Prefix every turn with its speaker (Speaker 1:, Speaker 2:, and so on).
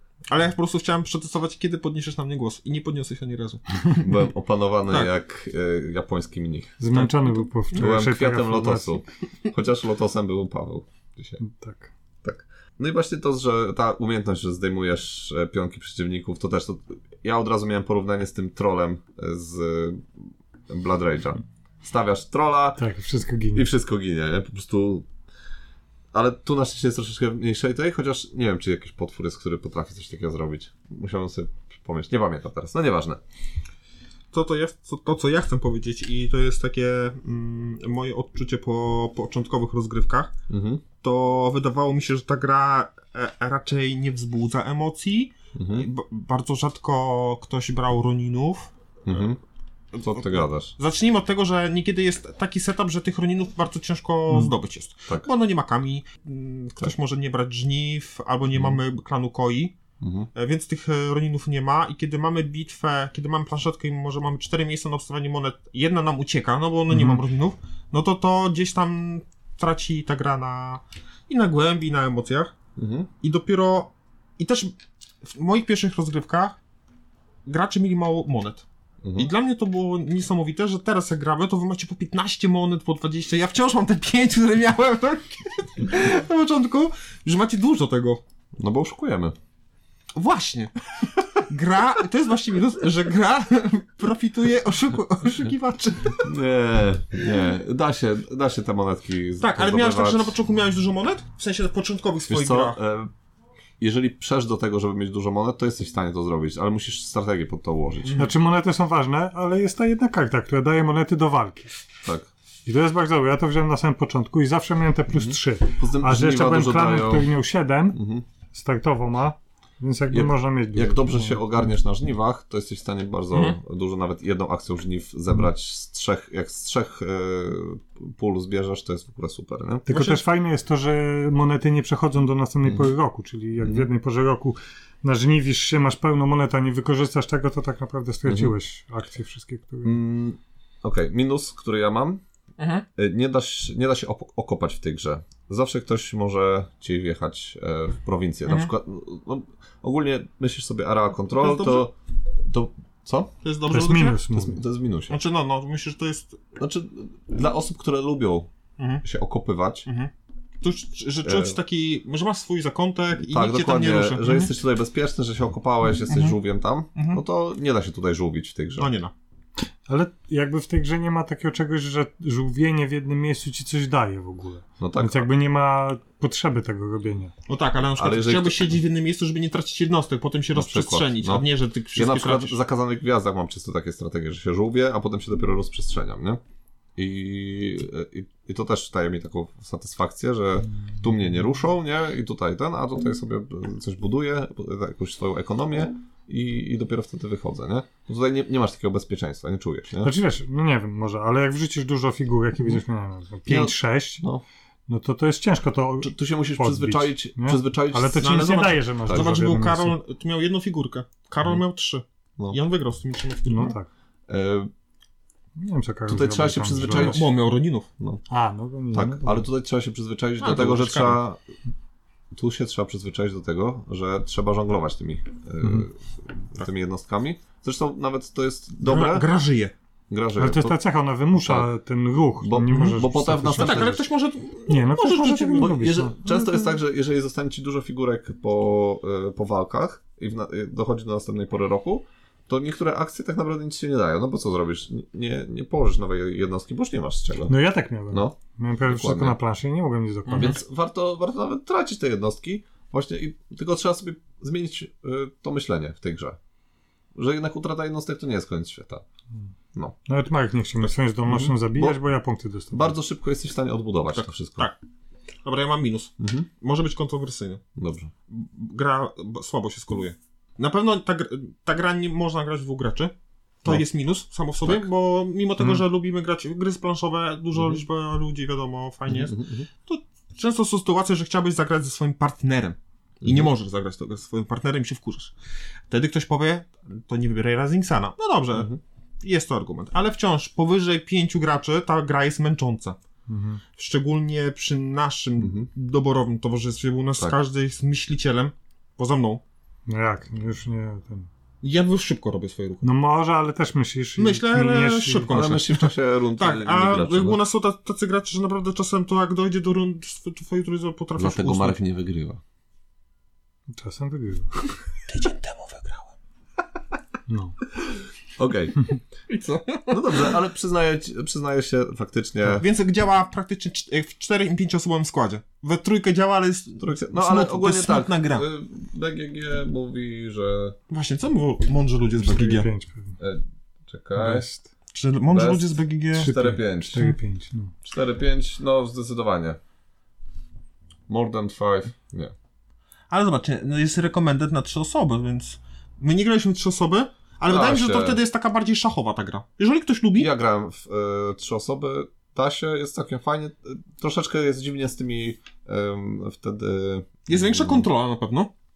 Speaker 1: Ale ja po prostu chciałem przetestować, kiedy podniesiesz na mnie głos. I nie podniosłeś ani razu.
Speaker 2: Byłem opanowany
Speaker 1: Tak.
Speaker 2: jak e, japoński mnich.
Speaker 3: Zmęczony był po
Speaker 2: Byłem
Speaker 3: wczorajszej
Speaker 2: kwiatem
Speaker 3: terraformacji.
Speaker 2: lotosu. Chociaż lotosem był Paweł dzisiaj.
Speaker 3: Tak.
Speaker 2: No i właśnie to, że ta umiejętność, że zdejmujesz e, pionki przeciwników, to też to... Ja od razu miałem porównanie z tym trolem e, z e, Blood Rage'a. Stawiasz trola
Speaker 3: Tak, wszystko
Speaker 2: i
Speaker 3: ginie.
Speaker 2: wszystko ginie, nie? Po prostu... Ale tu na szczęście jest troszeczkę mniejszej tej, chociaż nie wiem, czy jakiś potwór jest, który potrafi coś takiego zrobić. Musiałem sobie przypomnieć. Nie pamiętam teraz. No nieważne.
Speaker 1: to, to, jest, to, to, co ja chcę powiedzieć i to jest takie mm, moje odczucie po początkowych rozgrywkach,
Speaker 2: Mhm.
Speaker 1: to wydawało mi się, że ta gra e, raczej nie wzbudza emocji.
Speaker 2: Mhm.
Speaker 1: B- bardzo rzadko ktoś brał Roninów.
Speaker 2: Mhm. Co ty gadasz?
Speaker 1: Zacznijmy od tego, że niekiedy jest taki setup, że tych Roninów bardzo ciężko zdobyć jest.
Speaker 2: Tak.
Speaker 1: Bo no nie ma kami, mm, ktoś może nie brać żniw, albo nie mamy klanu koi.
Speaker 2: Mhm.
Speaker 1: E, więc tych e, Roninów nie ma i kiedy mamy bitwę, kiedy mamy planszetkę i może mamy cztery miejsca na obstawianie monet, jedna nam ucieka, no bo no nie
Speaker 3: Mhm.
Speaker 1: mam Roninów, no to to gdzieś tam traci ta gra na, i na głębi, i na emocjach.
Speaker 2: Mhm.
Speaker 1: I dopiero, i też w moich pierwszych rozgrywkach gracze mieli mało monet. I
Speaker 2: Mhm.
Speaker 1: dla mnie to było niesamowite, że teraz jak gramy, to wy macie po 15 monet, po 20, ja wciąż mam te 5, które miałem tak? na początku, że macie dużo tego.
Speaker 2: No bo oszukujemy.
Speaker 1: Właśnie. Gra, to jest właśnie minus, że gra profituje oszuku, oszukiwaczy.
Speaker 2: Nie, nie. Da się, da się te monetki
Speaker 1: Tak, ale miałeś tak,
Speaker 2: zdobywać.
Speaker 1: że na początku miałeś dużo monet? W sensie początkowych
Speaker 2: Wiesz
Speaker 1: swoich
Speaker 2: co,
Speaker 1: grach.
Speaker 2: e, jeżeli przesz do tego, żeby mieć dużo monet, to jesteś w stanie to zrobić, ale musisz strategię pod to
Speaker 1: Mhm.
Speaker 2: ułożyć.
Speaker 3: Znaczy monety są ważne, ale jest ta jedna karta, która daje monety do walki.
Speaker 2: Tak.
Speaker 3: I to jest bardzo dobre. Ja to wziąłem na samym początku i zawsze miałem te
Speaker 2: Mhm.
Speaker 3: plus 3.
Speaker 2: Poza tym
Speaker 3: A że jeszcze
Speaker 2: żniwa
Speaker 3: byłem
Speaker 2: dużo
Speaker 3: klanem,
Speaker 2: dają.
Speaker 3: który miał 7,
Speaker 2: Mhm.
Speaker 3: startowo ma, więc jakby
Speaker 2: Jak-
Speaker 3: można mieć dużo.
Speaker 2: Jak dobrze się ogarniesz na żniwach, to jesteś w stanie bardzo
Speaker 1: Mhm.
Speaker 2: dużo, nawet jedną akcją żniw zebrać z trzech, jak z trzech e, pól zbierzesz, to jest w ogóle super, nie?
Speaker 3: Tylko
Speaker 1: Właśnie-
Speaker 3: też fajne jest to, że monety nie przechodzą do następnej
Speaker 2: Mhm.
Speaker 3: pory roku, czyli jak w jednej porze roku nażniwisz się, masz pełno monet, a nie wykorzystasz tego, to tak naprawdę straciłeś
Speaker 2: Mhm.
Speaker 3: akcje wszystkie, które...
Speaker 2: Mm, Okej, minus, który ja mam,
Speaker 1: Mhm.
Speaker 2: E, nie da, się, nie da się op- okopać w tej grze. Zawsze ktoś może ci wjechać e, w prowincję. Na
Speaker 1: Mhm.
Speaker 2: przykład, no, ogóle myślisz sobie area control,
Speaker 1: To
Speaker 2: to,
Speaker 1: jest dobrze?
Speaker 2: to, co?
Speaker 1: To jest
Speaker 3: To
Speaker 1: dobrze według
Speaker 3: jest
Speaker 1: ciebie?
Speaker 3: minus,
Speaker 2: To jest,
Speaker 3: mówię.
Speaker 2: to jest w minusie.
Speaker 1: Znaczy no, no, myślę, że to jest...
Speaker 2: Znaczy, dla osób, które lubią
Speaker 1: Mhm.
Speaker 2: się okopywać,
Speaker 1: Mhm. To już, że czuć
Speaker 2: E.
Speaker 1: taki, że masz swój zakątek i nikt cię
Speaker 2: tak,
Speaker 1: tam
Speaker 2: dokładnie,
Speaker 1: nie ruszy.
Speaker 2: że
Speaker 1: Mhm.
Speaker 2: jesteś tutaj bezpieczny, że się okopałeś, jesteś
Speaker 1: Mhm.
Speaker 2: żółwiem tam,
Speaker 1: Mhm.
Speaker 2: no to nie da się tutaj żółwić w tej grze.
Speaker 1: No nie da.
Speaker 3: Ale jakby w tej grze nie ma takiego czegoś, że żółwienie w jednym miejscu ci coś daje w ogóle.
Speaker 2: No tak,
Speaker 3: Więc jakby nie ma potrzeby tego robienia.
Speaker 1: No tak, ale na przykład
Speaker 2: Ale jeżeli
Speaker 1: chciałbyś
Speaker 2: kto-
Speaker 1: siedzieć w jednym miejscu, żeby nie tracić jednostek, potem się
Speaker 2: Na przykład,
Speaker 1: rozprzestrzenić,
Speaker 2: no.
Speaker 1: a nie, że ty wszystkie
Speaker 2: Ja na przykład
Speaker 1: tracisz.
Speaker 2: w zakazanych gwiazdach mam często takie strategie, że się żółwię, a potem się dopiero rozprzestrzeniam, nie? I, i, I to też daje mi taką satysfakcję, że tu mnie nie ruszą, nie? I tutaj ten, a tutaj sobie coś buduję, jakąś swoją ekonomię i, i dopiero wtedy wychodzę, nie? No tutaj nie, nie masz takiego bezpieczeństwa, nie czujesz, nie?
Speaker 3: Znaczy wiesz, no nie wiem, może, ale jak wrzucisz dużo figur, jakie będziesz miał, 5-6,
Speaker 2: No.
Speaker 3: no to to jest ciężko to...
Speaker 2: Tu- Tu się musisz
Speaker 3: Podbić,
Speaker 2: przyzwyczaić,
Speaker 3: nie?
Speaker 2: przyzwyczaić...
Speaker 3: Ale to
Speaker 2: z-
Speaker 3: ci
Speaker 1: ale
Speaker 3: nic nie
Speaker 1: zobacz-
Speaker 3: daje, że masz
Speaker 2: tak.
Speaker 3: dużo
Speaker 1: Zobacz,
Speaker 3: w
Speaker 1: był
Speaker 3: jednym miejscu.
Speaker 1: Karol, tu miał jedną figurkę, Karol miał trzy.
Speaker 2: No.
Speaker 1: I on wygrał z tymi trzema figurkami.
Speaker 3: No tak.
Speaker 2: e,
Speaker 3: Nie wiem, co Karol
Speaker 2: Tutaj trzeba
Speaker 3: zrobił
Speaker 2: się
Speaker 3: tam,
Speaker 2: przyzwyczaić.
Speaker 3: że-
Speaker 1: Bo miał Roninów.
Speaker 3: A, no to nie.
Speaker 2: Tak,
Speaker 3: no, to-
Speaker 2: ale tutaj trzeba się przyzwyczaić
Speaker 1: A,
Speaker 2: do
Speaker 1: to
Speaker 2: tego, że
Speaker 1: ciekawe.
Speaker 2: trzeba. Tu się trzeba przyzwyczaić do tego, że trzeba żonglować tymi, e,
Speaker 3: Mhm.
Speaker 2: tymi jednostkami. Zresztą nawet to jest dobre.
Speaker 1: Gra,
Speaker 2: Gra,
Speaker 1: gra żyje.
Speaker 2: że
Speaker 3: Ale to jest
Speaker 2: to-
Speaker 3: ta cecha, ona wymusza ten ruch.
Speaker 2: Tak. Bo-
Speaker 3: nie możesz
Speaker 2: bo potem w
Speaker 3: statyczny-
Speaker 1: No
Speaker 2: następnym-
Speaker 1: tak, ale
Speaker 2: Możesz-
Speaker 1: ktoś może.
Speaker 3: Nie, no
Speaker 1: Możesz
Speaker 3: ktoś może
Speaker 1: rzucić-
Speaker 3: tego nie
Speaker 2: bo
Speaker 3: lubić.
Speaker 2: jeżeli,
Speaker 3: no.
Speaker 2: Często jest tak, że jeżeli zostanie ci dużo figurek po, e, po walkach i w na, e, dochodzi do następnej pory roku, to niektóre akcje tak naprawdę nic się nie dają. No bo co zrobisz? Nie, nie położysz nowej jednostki, bo już nie masz z czego.
Speaker 3: No ja tak miałem.
Speaker 2: No.
Speaker 3: Miałem prawie wszystko
Speaker 2: dokładnie.
Speaker 3: na planszy i nie mogłem nic dokładnie.
Speaker 2: Więc
Speaker 1: Mhm.
Speaker 2: warto, warto nawet tracić te jednostki, właśnie i tylko trzeba sobie zmienić y, to myślenie w tej grze. Że jednak utrata jednostek to nie jest koniec świata.
Speaker 3: Nawet Marek nie chciał mnie swoją zdolnością
Speaker 2: No. Mhm.
Speaker 3: zabijać,
Speaker 2: Bo-
Speaker 3: bo, ja punkty dostałem.
Speaker 2: Bardzo szybko jesteś w stanie odbudować
Speaker 1: Tak,
Speaker 2: to wszystko.
Speaker 1: tak. Dobra, ja mam minus.
Speaker 2: Mhm.
Speaker 1: Może być kontrowersyjny.
Speaker 2: Dobrze.
Speaker 1: Gra b- słabo się skoluje. Na pewno ta, gr- ta gra nie można grać w dwóch graczy. To
Speaker 2: No.
Speaker 1: jest minus samo w sobie,
Speaker 2: Tak.
Speaker 1: bo mimo tego,
Speaker 3: Mm.
Speaker 1: że lubimy grać w gry planszowe, dużo
Speaker 2: Mhm.
Speaker 1: liczba ludzi, wiadomo, fajnie jest.
Speaker 2: Mhm, mhm,
Speaker 1: Często są sytuacje, że chciałbyś zagrać ze swoim partnerem i nie
Speaker 2: Mhm.
Speaker 1: możesz zagrać tego ze swoim partnerem i się wkurzasz. Wtedy ktoś powie, to nie wybieraj Razingsana. No dobrze,
Speaker 2: mhm.
Speaker 1: jest to argument, ale wciąż powyżej pięciu graczy ta gra jest męcząca.
Speaker 3: Mhm.
Speaker 1: Szczególnie przy naszym
Speaker 2: Mhm.
Speaker 1: doborowym towarzystwie, bo u nas
Speaker 2: Tak.
Speaker 1: każdy jest myślicielem, poza mną.
Speaker 3: No jak, już nie ten.
Speaker 1: Ja już szybko robię swoje ruchy.
Speaker 3: No może, ale też myślisz. i
Speaker 1: Myślę, ale
Speaker 3: kminiesz i-
Speaker 1: szybko.
Speaker 2: Ale
Speaker 1: Proszę.
Speaker 2: myśli w czasie rundy.
Speaker 1: Tak,
Speaker 2: innych
Speaker 1: a
Speaker 2: graczy, no.
Speaker 1: u nas są ta- tacy gracze, że naprawdę czasem to jak dojdzie do rund tw- twojej trójzy, potrafisz
Speaker 2: Dlatego
Speaker 1: usnąć.
Speaker 2: Marek nie wygrywa.
Speaker 3: Czasem wygrywa.
Speaker 1: Tydzień temu wygrałem.
Speaker 3: No.
Speaker 2: Okej.
Speaker 1: I co?
Speaker 2: No dobrze, ale przyznaję, ci- przyznaję się faktycznie.
Speaker 1: Tak. Więc działa praktycznie cz- w 4 i 5 osobowym składzie. We trójkę działa, ale jest...
Speaker 2: Trójce- No
Speaker 1: Smutna-
Speaker 2: ale
Speaker 1: to
Speaker 2: ogólnie
Speaker 1: jest
Speaker 2: tak.
Speaker 1: smutna gra.
Speaker 2: y, BGG mówi, że
Speaker 1: Właśnie, co mówią mądrzy ludzie z BGG?
Speaker 3: Pięć pewnie.
Speaker 2: E, Czekaj.
Speaker 3: Best.
Speaker 1: Czy mądrzy
Speaker 2: Bez-
Speaker 1: ludzie z BGG...
Speaker 2: 4-5.
Speaker 3: 4-5, no.
Speaker 2: 4-5, no zdecydowanie. More than 5, nie.
Speaker 1: Ale zobaczcie, no jest rekomendant na trzy osoby, więc... My nie graliśmy w trzy osoby, ale
Speaker 2: Da
Speaker 1: wydaje mi się, że to
Speaker 2: się.
Speaker 1: wtedy jest taka bardziej szachowa ta gra. Jeżeli ktoś lubi,
Speaker 2: Ja grałem w e, trzy osoby. Tasie jest całkiem fajnie. E, Troszeczkę jest dziwnie z tymi em, wtedy
Speaker 1: jest większa
Speaker 2: mm,
Speaker 1: kontrola na pewno.